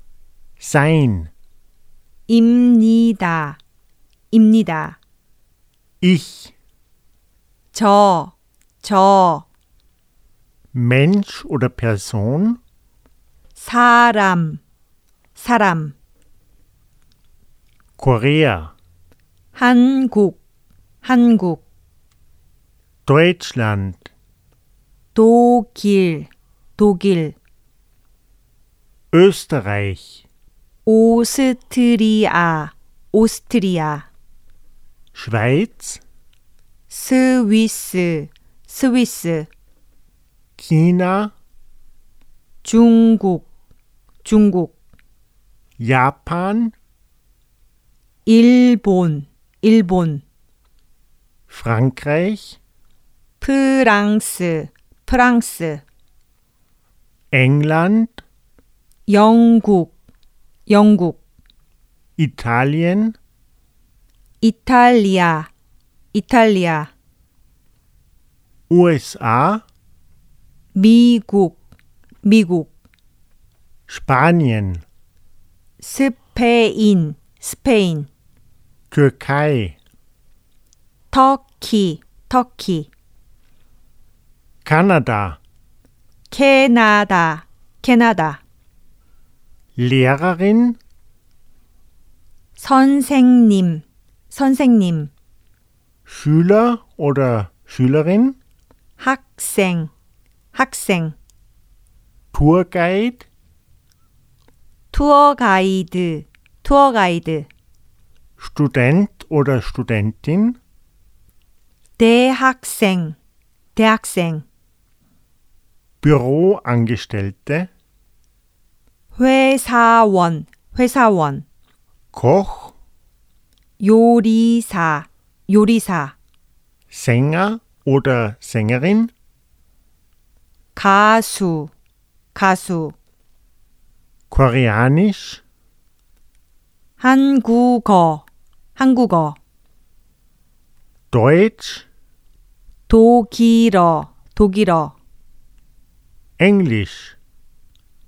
Sein, 입니다. 입니다. ich, 저, 저, Mensch oder Person, 사람, 사람, Korea, 한국, 한국, Deutschland, 독일, 독일, Österreich, 오스트리아, 오스트리아, Schweiz, 스위스, 스위스, China, 중국, 중국, Japan, 일본, 일본, Frankreich, 프랑스, 프랑스, England, 영국, 영국, Italien, 이탈리아, 이탈리아, USA, 미국, 미국, Spanien, 스페인, 스페인, Türkei, 터키, 터키, Kanada, 캐나다, 캐나다, Lehrerin, 선생님, 선생님, Schüler oder Schülerin, 학생, 학생, Tourguide, 투어 가이드, 투어 가이드, Student oder Studentin, 대학생, 대학생, Büroangestellte, 회사원, 회사원, Koch, 요리사, 요리사, Sänger oder Sängerin, 가수, 가수, Koreanisch, 한국어, 한국어, Deutsch, 독일어, 독일어, Englisch.